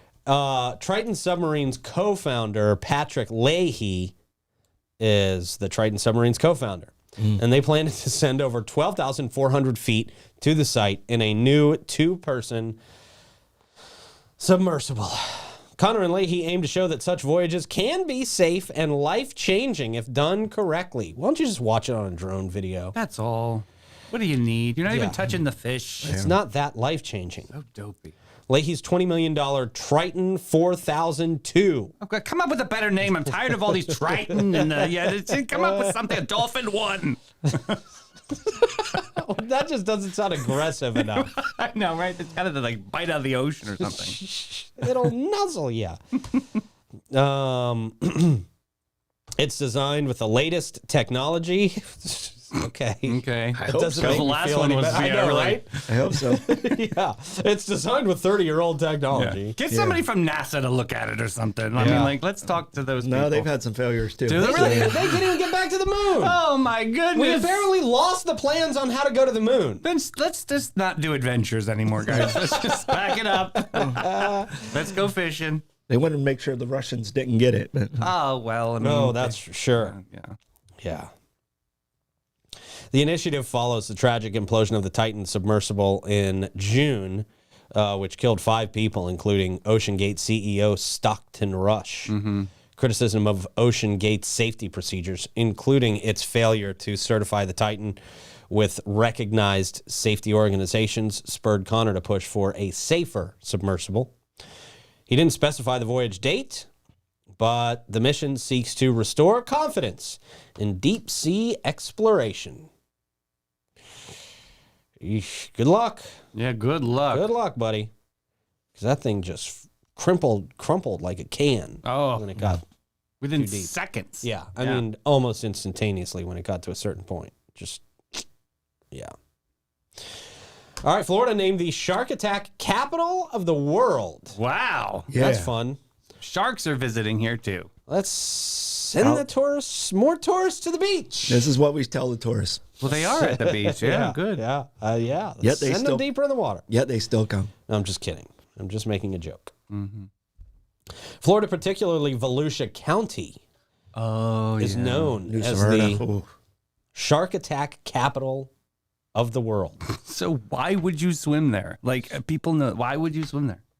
Uh, Triton Submarines co-founder Patrick Leahy is the Triton Submarines co-founder, and they plan to send over twelve thousand four hundred feet to the site in a new two-person submersible. Connor and Leahy aim to show that such voyages can be safe and life-changing if done correctly. Why don't you just watch it on a drone video? That's all. What do you need? You're not Yeah. even touching the fish. It's not that life-changing. So dopey. Leahy's $20 million Triton 4002. Okay, Oh, come up with a better name. I'm tired of all these Triton and uh, yeah. it's- Come up with something. A dolphin one. That just doesn't sound aggressive enough. I know, right? It's kind of like bite out of the ocean or something. It'll nuzzle you. Um, it's designed with the latest technology. okay. Okay. It doesn't so. make The me last feel one any was better. I yeah, know, really. right? I hope so. yeah. It's designed with 30 year old technology. Get somebody from NASA to look at it or something. I Yeah. mean, like, let's talk to those No, people. they've had some failures too. Do they really? They can't even get back to the moon. Oh my goodness! We apparently lost the plans on how to go to the moon. Then s- let's just not do adventures anymore, guys. let's just back it up. let's go fishing. They wanted to make sure the Russians didn't get it. But Oh well. I mean, No, that's for sure. yeah. Yeah. The initiative follows the tragic implosion of the Titan submersible in June, uh, which killed five people, including Ocean Gate CEO Stockton Rush. Criticism of Ocean Gate safety procedures, including its failure to certify the Titan with recognized safety organizations, spurred Connor to push for a safer submersible. He didn't specify the voyage date, but the mission seeks to restore confidence in deep sea exploration. Eesh, good luck. Yeah. Good luck. Good luck, buddy. Because that thing just crumpled, crumpled like a can when Oh, it got, within deep. seconds. yeah, I Yeah. mean, almost instantaneously when it got to a certain point. Just, yeah. All right, Florida named the shark attack capital of the world. Wow. That's fun. Sharks are visiting here too. Let's send the tourists, more tourists to the beach. This is what we tell the tourists. Well, they are at the beach. Yeah. good. Yeah, uh, yeah. Let's Yet they send them still- deeper in the water. Yet they still come. No, I'm just kidding. I'm just making a joke. Mm-hmm. Florida, particularly Volusia County, Oh, is known New as Smyrna. the Ooh. shark attack capital of the world. So why would you swim there? Like uh, people know. Why would you swim there?